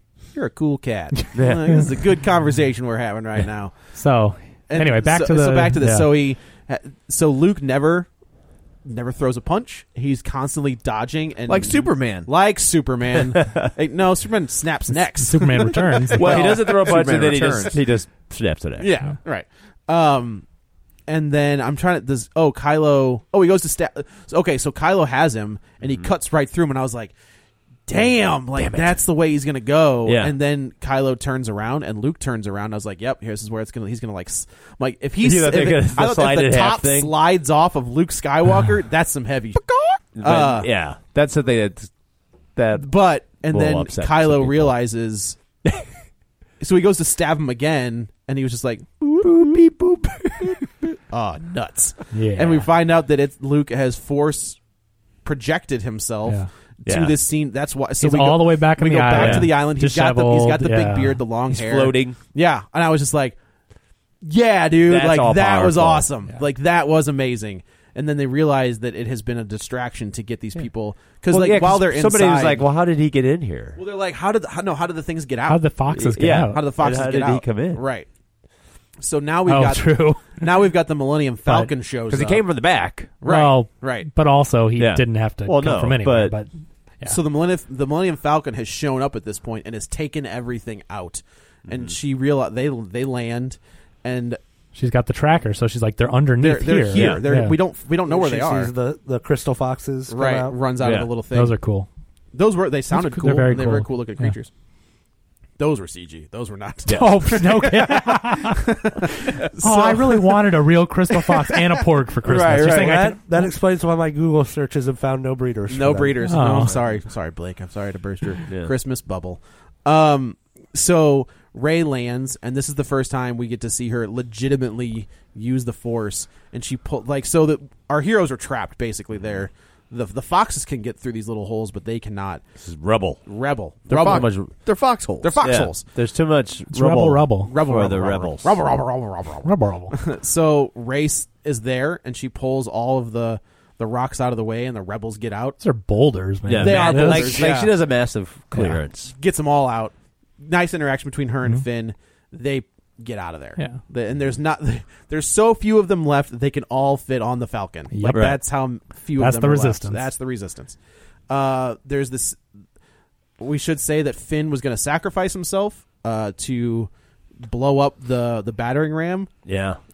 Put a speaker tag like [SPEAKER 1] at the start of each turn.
[SPEAKER 1] you're a cool cat. Like, this is a good conversation we're having right now."
[SPEAKER 2] So
[SPEAKER 1] And
[SPEAKER 2] anyway, back
[SPEAKER 1] so-
[SPEAKER 2] to the
[SPEAKER 1] so back to this.
[SPEAKER 2] yeah.
[SPEAKER 1] So he, so Luke never, never throws a punch. He's constantly dodging and
[SPEAKER 3] Like Superman.
[SPEAKER 1] like Superman. Hey, no, Superman snaps necks.
[SPEAKER 2] Superman returns.
[SPEAKER 4] Well, he doesn't throw a bunch,
[SPEAKER 3] Superman
[SPEAKER 4] and then he
[SPEAKER 3] returns.
[SPEAKER 4] just he just snaps it. Out.
[SPEAKER 1] yeah, right. Um, and then I'm trying to does oh Kylo oh he goes to stab okay so Kylo has him and
[SPEAKER 4] Mm-hmm.
[SPEAKER 1] he cuts right through him and I was like. Damn, like that's the way he's gonna go.
[SPEAKER 4] Yeah.
[SPEAKER 1] And then Kylo turns around and Luke turns around. I was like, "Yep, here's is where it's gonna. He's gonna like, s- I'm like if he's
[SPEAKER 4] You know,
[SPEAKER 1] if,
[SPEAKER 4] they're
[SPEAKER 1] it-
[SPEAKER 4] gonna-
[SPEAKER 1] I
[SPEAKER 4] the
[SPEAKER 1] thought if
[SPEAKER 4] slided
[SPEAKER 1] the
[SPEAKER 4] half
[SPEAKER 1] top
[SPEAKER 4] thing.
[SPEAKER 1] slides off of Luke Skywalker, that's some heavy.
[SPEAKER 4] But,
[SPEAKER 1] Uh,
[SPEAKER 4] yeah. That's the thing that's that
[SPEAKER 1] But and
[SPEAKER 4] Will
[SPEAKER 1] then
[SPEAKER 4] upset some
[SPEAKER 1] Kylo
[SPEAKER 4] people.
[SPEAKER 1] realizes, so he goes to stab him again, and he was just like,
[SPEAKER 4] boop beep boop.
[SPEAKER 1] "Ah, nuts!"
[SPEAKER 2] Yeah.
[SPEAKER 1] And we find out that it's Luke has force projected himself
[SPEAKER 2] Yeah.
[SPEAKER 1] to
[SPEAKER 4] Yeah.
[SPEAKER 1] this scene. That's why. So
[SPEAKER 2] He's
[SPEAKER 1] we go,
[SPEAKER 2] all the way back in
[SPEAKER 1] We
[SPEAKER 2] the
[SPEAKER 1] go back
[SPEAKER 2] island.
[SPEAKER 1] to the island. He's got the he's got the big
[SPEAKER 2] Disheveled, yeah.
[SPEAKER 1] beard, the long
[SPEAKER 4] He's
[SPEAKER 1] hair,
[SPEAKER 4] floating.
[SPEAKER 1] Yeah, and I was just like, "Yeah, dude!
[SPEAKER 4] That's all
[SPEAKER 1] like that was
[SPEAKER 4] powerful.
[SPEAKER 1] awesome! Like that was amazing!" And then they realize that it has been a distraction to get these people because
[SPEAKER 4] Well,
[SPEAKER 1] like
[SPEAKER 4] yeah, 'cause
[SPEAKER 1] while they're inside,
[SPEAKER 4] somebody was like, "Well, how did he get in here?"
[SPEAKER 1] Well, they're like, how did the, how, no? How did the things get out?
[SPEAKER 2] How'd the foxes get
[SPEAKER 4] Yeah,
[SPEAKER 2] out?
[SPEAKER 1] How did the foxes
[SPEAKER 4] And how
[SPEAKER 1] get
[SPEAKER 4] did
[SPEAKER 1] out?
[SPEAKER 4] he come in?
[SPEAKER 1] Right. So now we've
[SPEAKER 2] oh,
[SPEAKER 1] got
[SPEAKER 2] true.
[SPEAKER 1] now we've got the Millennium Falcon shows
[SPEAKER 4] Because he
[SPEAKER 1] up.
[SPEAKER 4] came from the back.
[SPEAKER 1] right,
[SPEAKER 2] Well,
[SPEAKER 1] right.
[SPEAKER 2] But also he
[SPEAKER 4] Yeah.
[SPEAKER 2] didn't have to
[SPEAKER 4] Well,
[SPEAKER 2] come
[SPEAKER 4] no,
[SPEAKER 2] from anywhere.
[SPEAKER 4] but-
[SPEAKER 2] But, yeah.
[SPEAKER 1] So the Millennium the Millennium Falcon has shown up at this point and has taken everything out, and she realized they they land, and
[SPEAKER 2] She's got the tracker, so she's like, they're underneath
[SPEAKER 1] They're- they're
[SPEAKER 2] here.
[SPEAKER 1] here. They're- we don't- we don't know where
[SPEAKER 5] she
[SPEAKER 1] they are.
[SPEAKER 5] sees The the crystal foxes come
[SPEAKER 1] right
[SPEAKER 5] out.
[SPEAKER 1] runs out of the little thing.
[SPEAKER 2] Those are cool.
[SPEAKER 1] Those were they
[SPEAKER 2] Those
[SPEAKER 1] sounded
[SPEAKER 2] are cool.
[SPEAKER 1] cool.
[SPEAKER 2] They're very
[SPEAKER 1] and They were
[SPEAKER 2] cool.
[SPEAKER 1] cool looking
[SPEAKER 2] Yeah.
[SPEAKER 1] creatures. Those were CG. Those were not.
[SPEAKER 2] Oh, no kidding. Oh, I really wanted a real crystal fox and a porg for Christmas. You're saying I
[SPEAKER 5] that,
[SPEAKER 2] can-
[SPEAKER 5] that explains why my Google searches have found no breeders. for
[SPEAKER 1] No
[SPEAKER 5] them.
[SPEAKER 1] breeders.
[SPEAKER 2] Oh.
[SPEAKER 1] No, I'm sorry. I'm sorry, Blake. I'm sorry to burst your Christmas bubble. Um, so Ray lands, and this is the first time we get to see her legitimately use the force. And she pulled like so that our heroes are trapped basically there. The the foxes can get through these little holes, but they cannot.
[SPEAKER 4] This is rubble.
[SPEAKER 1] Rebel.
[SPEAKER 4] They're
[SPEAKER 1] Rubble.
[SPEAKER 4] fox-
[SPEAKER 3] They're foxholes.
[SPEAKER 1] They're foxholes.
[SPEAKER 4] Yeah. There's too much
[SPEAKER 2] It's rubble, rubble.
[SPEAKER 1] Rebel.
[SPEAKER 4] for
[SPEAKER 1] rebel,
[SPEAKER 4] the
[SPEAKER 1] rebel,
[SPEAKER 4] rebels.
[SPEAKER 1] Rebel. Rebel. Rebel. Rebel. Rebel.
[SPEAKER 2] Rubber rubble.
[SPEAKER 1] so race is there and she pulls all of the the rocks out of the way and the rebels get out
[SPEAKER 2] Those are boulders, man.
[SPEAKER 4] Yeah,
[SPEAKER 1] They
[SPEAKER 4] ma-
[SPEAKER 1] are
[SPEAKER 4] like,
[SPEAKER 1] boulders,
[SPEAKER 4] like
[SPEAKER 1] yeah.
[SPEAKER 4] she does a massive clearance.
[SPEAKER 1] gets them all out nice interaction between her and
[SPEAKER 2] Mm-hmm.
[SPEAKER 1] finn they get out of there
[SPEAKER 2] Yeah.
[SPEAKER 1] The- and there's not there's so few of them left that they can all fit on the falcon
[SPEAKER 2] Yep.
[SPEAKER 1] like
[SPEAKER 2] Right.
[SPEAKER 1] that's how few
[SPEAKER 2] That's
[SPEAKER 1] of
[SPEAKER 2] the
[SPEAKER 1] them are left.
[SPEAKER 2] resistance.
[SPEAKER 1] that's the resistance uh there's this we should say that finn was going to sacrifice himself uh to blow up the the battering ram
[SPEAKER 4] Yeah,